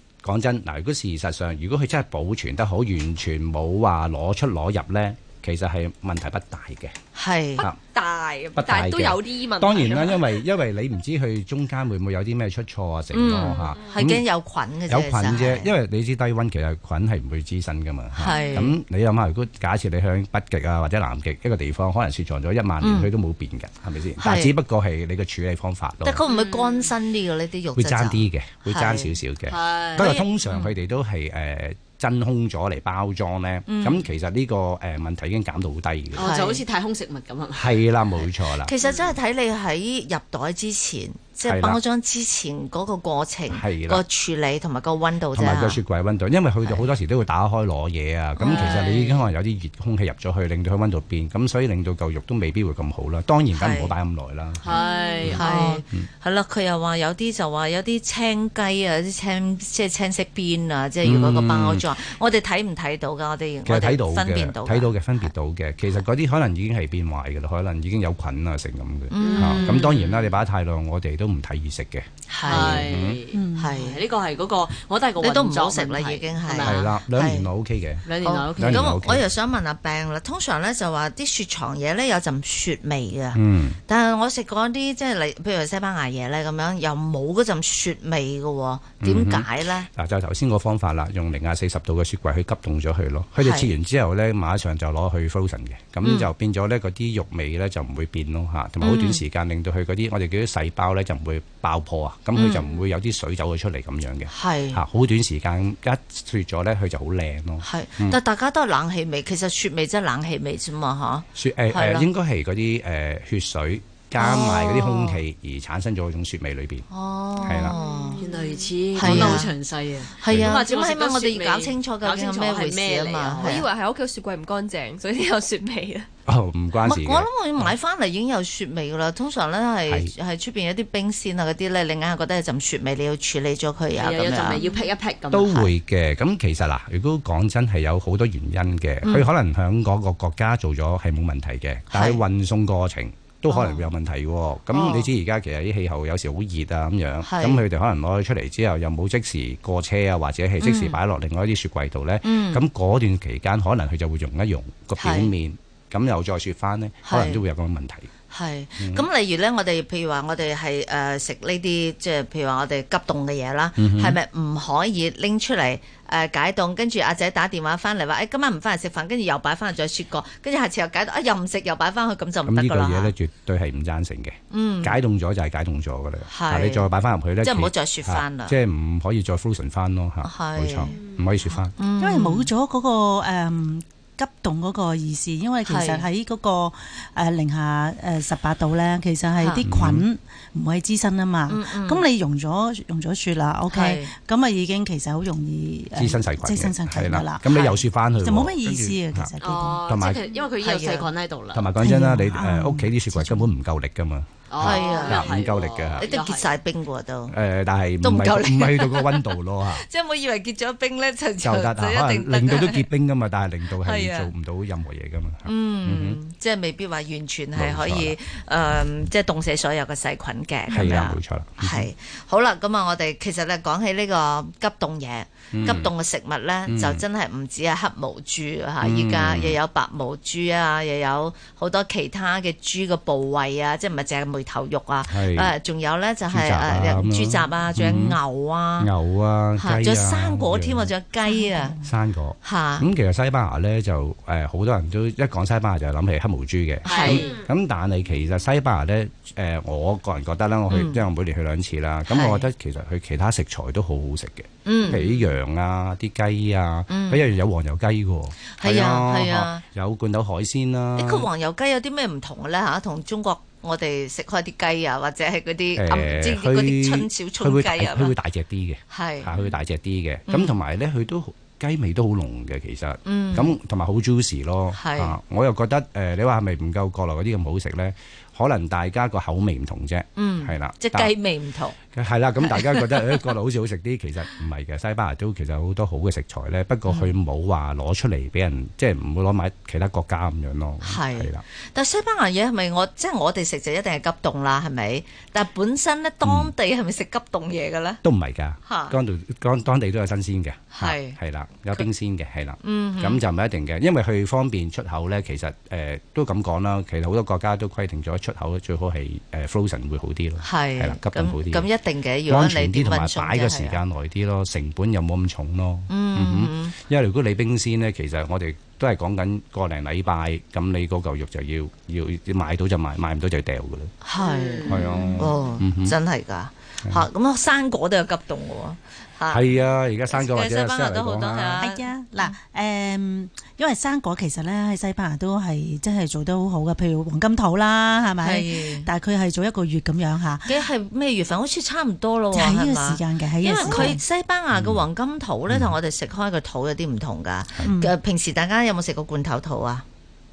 講真，嗱，如果事實上，如果佢真係保存得好，完全冇話攞出攞入咧，其實係問題不大嘅。係啊大，不大但係嘅都有啲問題。當然啦，，因為因為你唔知佢中間會唔會有啲咩出錯啊，成咯嚇。嗯係咁驚有菌嘅啫，有菌其實係啫，因為你知低温其實菌係唔會滋生噶嘛。嚇係咁你諗下，如果假設你向北極啊或者南極一個地方，可能雪藏咗一萬年，嗯佢都冇變㗎，係咪先？但係只不過係你嘅處理方法咯但，佢唔會乾身啲嘅呢啲肉會就爭啲嘅，會係爭少少嘅。係不過通常佢哋都係誒、呃真空咗嚟包裝咧，咁、其實呢、個誒、呃、問題已經減到好低嘅。哦，就好似太空食物咁啊係嘛？係啦，冇錯啦，其實真係睇你喺入袋之前，即係係啦包裝之前嗰個過程、係啦個處理同埋個温度啫同。埋個雪櫃温度，因為佢哋好多時都會打開攞嘢啊，咁其實你已經可能有啲熱空氣入咗去，令到佢温度變，咁所以令到嚿肉都未必會咁好啦。當然梗唔好擺咁耐啦。嗯係係係啦，佢又話有啲就話有啲青雞啊，有啲青即係青色邊啊，即係如果個包裝，我哋睇唔睇到㗎？我哋嗯其實我睇哋到分嘅，辨到㗎，睇到嘅分別到嘅，其實嗰啲可能已經係變壞嘅啦，可能已經有菌啊成咁嘅嚇。嗯咁、當然啦，你擺得太耐，我哋都唔提議食嘅。哦係係係呢個係嗰個，我覺得係個嗯你都唔運作好食啦問題已經係係咪啊係啦，兩年內 OK 嘅。兩年內好 OK 兩年哦咁，OK 我又想問下病啦，通常咧就話啲雪藏嘢咧有陣雪味嘅。嗯。但係我食嗰啲即係例，譬如西班牙嘢咧咁樣，又冇嗰陣雪味嘅喎，嗯點解咧？嗱就頭先個方法啦，用零下四十度嘅雪櫃去急凍咗佢咯。佢哋係切完之後咧，馬上就攞去 frozen 嘅，嗯咁就變咗咧嗰啲肉味咧就唔會變咯嚇，同埋好短時間令到佢嗰啲我哋叫啲細胞咧就唔會爆破啊，咁嗯佢就唔會有啲水走咗出嚟咁樣嘅係嚇，好短時間一雪咗咧，佢就好靚咯。係，但係大家都係冷氣味，其實雪味即係冷氣味啫嘛雪誒係啦誒應該係嗰啲誒血水加埋嗰啲空哦氣而產生咗嗰種雪味裏邊。嚇。哦，係啦原來如此，係啊講得好詳細啊！係啊，咁啊咁起碼我哋要搞清楚究竟係咩回事啊嘛。我以為係屋企個雪櫃唔乾淨，所以有雪 味啊。哦，唔唔關事係我諗嘅。我買翻嚟已經有雪味噶啦，通常咧係係係出邊有啲冰鮮啊嗰啲咧，你硬係覺得有陣雪味，你要處理咗佢係啊啊，有咁啊陣樣。味要劈一劈咁。啊都會嘅，咁其實嗱，如果講真係有好多原因嘅，嗯佢、可能喺嗰個國家做咗係冇問題嘅，但係運送過程都可能會有問題嘅喎。咁、哦你知而家其實啲氣候有時好熱啊咁樣，係咁佢哋可能攞咗出嚟之後又冇即時過車啊，或者係即時擺落另外一啲雪櫃度呢。嗯咁嗰、段期間可能佢就會溶一溶個表係面，咁又再雪翻呢，可能都會有咁嘅問題。係，嗯咁例如咧，我哋譬如話，我哋係誒食呢啲，即係譬如話我哋急凍嘅嘢啦，嗯係咪唔可以拎出嚟誒、呃解凍？跟住阿仔打電話翻嚟話，誒、哎今晚唔翻嚟食飯，跟住又擺翻去再雪過，跟住下次又解凍，啊又唔食又擺翻去，咁就唔咁得呢噶個啦嘢呢，嚇。絕對係唔贊成嘅。嗯，解凍咗就係解凍咗噶啦，係啊你再擺翻入去咧，即係唔好其再雪返啦啊即係唔可以再 frozen 翻咯嚇，係嗯冇錯，唔可以雪翻。因為冇咗嗰個誒急凍嗰個意思，因為其實係喺嗰個誒零下誒十八度咧，其實係嚇啲菌唔會滋生啊嘛。嗯嗯咁你溶咗溶咗雪啦，OK，咁啊已經其實好容易誒滋生細菌滋生嘅，細菌係㗎啦啦。，咁你又雪翻去喎，就冇乜意思跟啊嘅住其實。哦，同埋即係因啊為佢已經有細菌喺度啦同。埋講真啦，係啊嗯你啱誒屋企啲雪櫃根本唔夠力噶嘛，哦係啊又係唔夠力㗎喎你都又係結晒冰喎都，誒呃但係都唔唔夠力係唔係到個温度咯嚇。即係唔好以為結咗冰 咧就就得啊，可就一能定令到都結冰噶嘛，但係令到係係啊做唔到任何嘢噶嘛。嗯，即係未必話完全係冇可以誒，即係凍死所有嘅細菌嘅咁係啊嗯啦，樣冇。錯啦。係好啦，咁啊，我哋其實咧講起呢個急凍嘢、急凍嘅食物咧，嗯就真係唔止係黑毛豬啊！嚇嗯依家又有白毛豬啊，又有好多其他嘅豬嘅部位啊，即係唔係淨係梅頭肉啊？係誒，仲有咧就係豬雜啊誒咁樣豬雜啊，仲有嗯牛啊，牛啊，雞嚇啊，仲有生果添啊，咁樣仲有雞啊，生果。嚇咁其實西班牙咧就誒好多人都一講西班牙就諗起黑毛豬嘅。係咁但係其實西班牙咧誒，我個人覺得啦，我去嗯即係我每年去兩次啦。係咁我覺得其實佢其他食材都好好食嘅，譬如嗯啲羊啊、啲雞啊，嗯佢一樣有黃油雞嘅喎。係啊係啊，有罐頭海鮮啦。誒，佢黃油雞有啲咩唔同嘅咧嚇？同中國我哋食開啲雞啊，或者係嗰啲誒暗即係嗰啲春小佢春會大雞啊佢嘛會，大隻啲嘅。係。嚇佢會大隻啲嘅，嗯咁同埋咧佢都好雞味都好濃嘅其實，嗯，咁同埋好 juicy 咯，係啊我又覺得誒、呃你話係咪唔夠國內嗰啲咁好食咧？可能大家個口味唔同啫，嗯係啦，即係雞味唔同，但係 啦，咁大家覺得誒國內好似好食啲，其實唔係嘅，西班牙都其實有好多好嘅食材咧，不過佢冇話攞出嚟俾人，即係唔會攞埋其他國家咁樣咯，係係啦，但西班牙嘢係咪我即係我哋食就一定係急凍啦，係咪？但係本身咧，當地係咪食急凍嘢嘅咧？都唔係㗎。嚇，當地當當地都有新鮮嘅，係係啦，有冰鮮嘅，係啦。嗯咁就唔一定嘅，因為佢方便出口咧，其實誒、呃都咁講啦，其實好多國家都規定咗出口最好係誒、呃 frozen 會好啲咯，係係啦急凍好咁啲咁一定嘅，如果安你全啲同埋運送擺就係嘅時啊，間耐啲咯，成本又冇咁重咯。嗯，因為如果你冰鮮咧，其實我哋都係講緊個零禮拜，咁你嗰嚿肉就要要要買到就買，買唔到就掉㗎啦。係，係啊，哦嗯，哼真係㗎，嚇，咁生果都有急凍嘅喎，嚇，係啊，而家生果或嘅者西班牙 salad 嚟都好講多啦啊，係啊，嗱，誒，因為生果其實咧喺西班牙都係真係做得好好嘅，譬如黃金桃啦，係咪？係，大概係做一個月咁樣嚇，嘅係咩月份？好似差唔多咯就喎，係哦係呢個嘛時？間嘅，喺因呢為個時佢間。西班牙嘅黃金桃咧，同我哋食開嘅桃有啲唔同㗎。嗯誒平時大家有冇食過罐頭桃啊？